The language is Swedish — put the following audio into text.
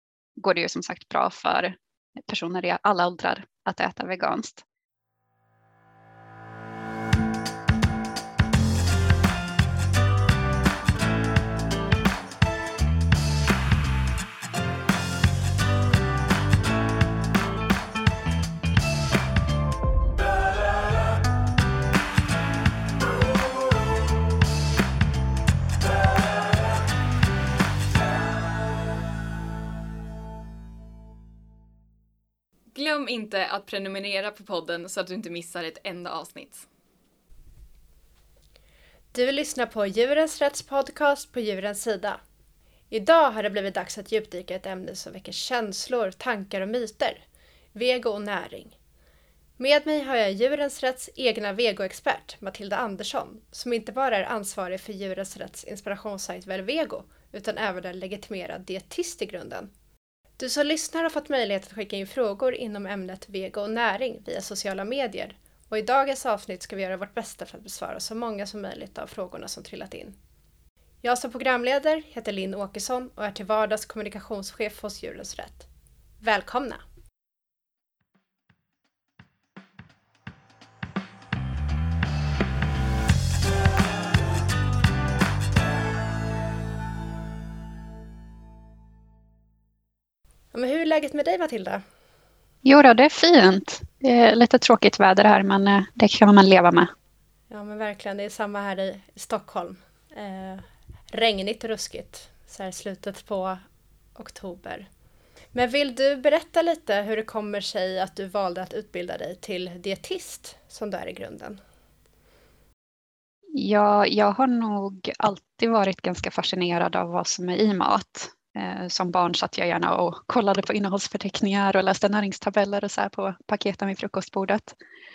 går det ju som sagt bra för personer i alla åldrar att äta veganskt. Glöm inte att prenumerera på podden så att du inte missar ett enda avsnitt. Du lyssnar på Djurens Rätts podcast på Djurens Sida. Idag har det blivit dags att djupdyka i ett ämne som väcker känslor, tankar och myter. Vego och näring. Med mig har jag Djurens Rätts egna vegoexpert Matilda Andersson som inte bara är ansvarig för Djurens Rätts inspirationssajt Velvego utan även är legitimerad dietist i grunden. Du som lyssnar har fått möjlighet att skicka in frågor inom ämnet vego och näring via sociala medier och i dagens avsnitt ska vi göra vårt bästa för att besvara så många som möjligt av frågorna som trillat in. Jag som programledare heter Linn Åkesson och är till vardags kommunikationschef hos Djurens Rätt. Välkomna! Men hur är läget med dig Matilda? Jo då, det är fint. Det är lite tråkigt väder här men eh, det kan man leva med. Ja men verkligen, det är samma här i Stockholm. Eh, regnigt och ruskigt så här slutet på oktober. Men vill du berätta lite hur det kommer sig att du valde att utbilda dig till dietist som du är i grunden? Ja, jag har nog alltid varit ganska fascinerad av vad som är i mat. Eh, som barn satt jag gärna och kollade på innehållsförteckningar och läste näringstabeller och så här på paketen vid frukostbordet.